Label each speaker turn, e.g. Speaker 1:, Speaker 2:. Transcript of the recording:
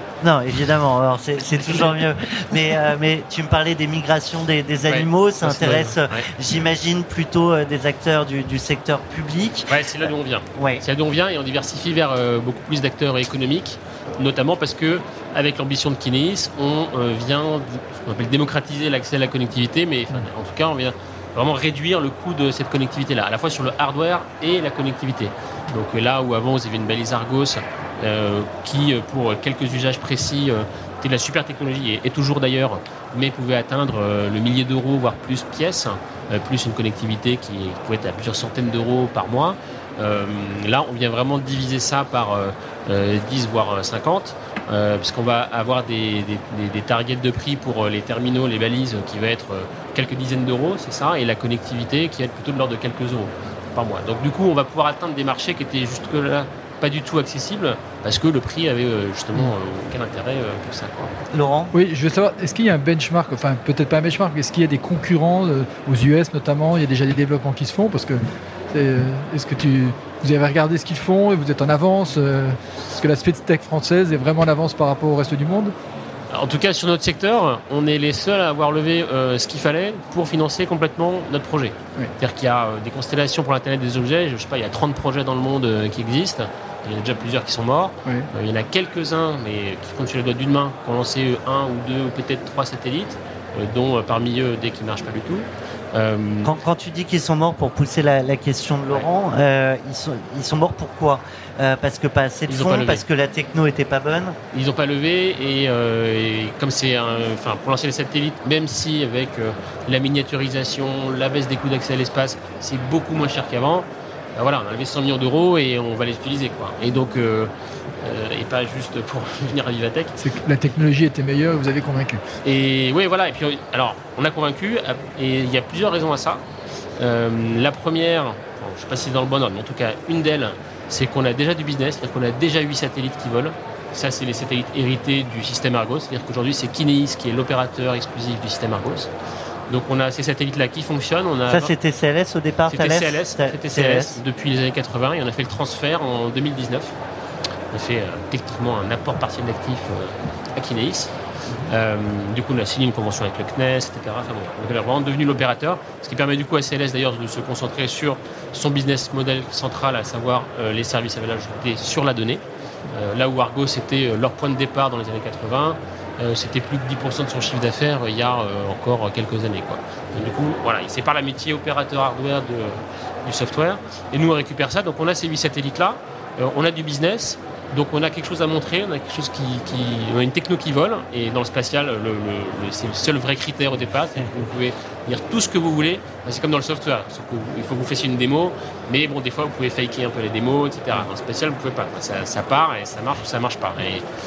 Speaker 1: Non, évidemment, c'est toujours mieux. Mais, euh, mais tu me parlais des migrations des, animaux, ça intéresse, euh, j'imagine, plutôt euh, des acteurs du, secteur public.
Speaker 2: Ouais, c'est là d'où on vient. C'est là d'où on vient et on diversifie vers beaucoup plus d'acteurs économiques, notamment parce que avec l'ambition de Kineis, on vient, on appelle démocratiser l'accès à la connectivité, mais en tout cas, on vient vraiment réduire le coût de cette connectivité-là, à la fois sur le hardware et la connectivité. Donc là où avant vous avez une balise Argos qui, euh, pour quelques usages précis, euh, était de la super technologie et, toujours d'ailleurs, mais pouvait atteindre le millier d'euros, voire plus pièces, plus une connectivité qui pouvait être à plusieurs centaines d'euros par mois. là, on vient vraiment diviser ça par 10 voire 50, puisqu'on va avoir des, des, targets de prix pour les terminaux, les balises, qui va être quelques dizaines d'euros, c'est ça, et la connectivité qui va être plutôt de l'ordre de quelques euros par mois. Donc du coup, on va pouvoir atteindre des marchés qui étaient jusque-là pas du tout accessible parce que le prix avait euh, justement euh, aucun intérêt euh, pour ça.
Speaker 1: Laurent?
Speaker 3: Oui, je veux savoir, est-ce qu'il y a un benchmark, enfin peut-être pas un benchmark, mais est-ce qu'il y a des concurrents aux US notamment? Il y a déjà des développements qui se font parce que est-ce que tu, vous avez regardé ce qu'ils font et vous êtes en avance Est-ce que la tech française est vraiment en avance par rapport au reste du monde?
Speaker 2: En tout cas, sur notre secteur, on est les seuls à avoir levé ce qu'il fallait pour financer complètement notre projet. C'est-à-dire qu'il y a des constellations pour l'Internet des objets. Je ne sais pas, il y a 30 projets dans le monde qui existent. Il y en a déjà plusieurs qui sont morts. Euh, il y en a quelques-uns, mais qui comptent sur les doigts d'une main, qui ont lancé un ou deux ou peut-être trois satellites, euh, dont euh, parmi eux des qui ne marchent pas du tout.
Speaker 1: Quand, tu dis qu'ils sont morts pour pousser la, question de Laurent, ils, sont, ils sont morts pourquoi Parce que pas assez de fonds, parce que la techno était pas bonne?
Speaker 2: Ils n'ont pas levé et, comme c'est enfin pour lancer les satellites, même si avec la miniaturisation, la baisse des coûts d'accès à l'espace, c'est beaucoup moins cher qu'avant, ben voilà, on a levé 100 millions d'euros et on va les utiliser. Quoi. Et donc, euh, euh, et pas juste pour venir à Vivatech.
Speaker 3: C'est que la technologie était meilleure, vous avez convaincu.
Speaker 2: Et oui, voilà. Et puis, alors, on a convaincu, et il y a plusieurs raisons à ça. Euh, la première, je ne sais pas si c'est dans le bon ordre, mais en tout cas, une d'elles, c'est qu'on a déjà du business, c'est-à-dire qu'on a déjà 8 satellites qui volent. Ça, c'est les satellites hérités du système Argos. C'est-à-dire qu'aujourd'hui, c'est Kineis qui est l'opérateur exclusif du système Argos. Donc on a ces satellites-là qui fonctionnent. On a
Speaker 1: ça c'était CLS au départ
Speaker 2: C'était CLS, c'était CLS depuis les années 80 et on a fait le transfert en 2019. On a fait euh, techniquement un apport partiel d'actifs euh, à Kineis. Euh, du coup, on a signé une convention avec le CNES, etc. Enfin, bon, on est vraiment devenu l'opérateur, ce qui permet du coup à CLS d'ailleurs de se concentrer sur son business model central, à savoir les services à valeur ajoutée sur la donnée. là où Argo c'était leur point de départ dans les années 80, euh, c'était plus de 10% de son chiffre d'affaires il y a euh, encore quelques années. Quoi. du coup, voilà, il sépare la métier opérateur hardware du software. Et nous, on récupère ça. Donc on a ces 8 satellites-là, euh, on a du business, donc on a quelque chose à montrer, on a quelque chose qui, une techno qui vole. Et dans le spatial, c'est le seul vrai critère au départ. Vous pouvez dire tout ce que vous voulez. C'est comme dans le software. il faut que vous fassiez une démo, mais bon, des fois vous pouvez faker un peu les démos, etc. Dans le spatial, vous pouvez pas. Ça, ça part et ça marche ou ça marche pas. Et,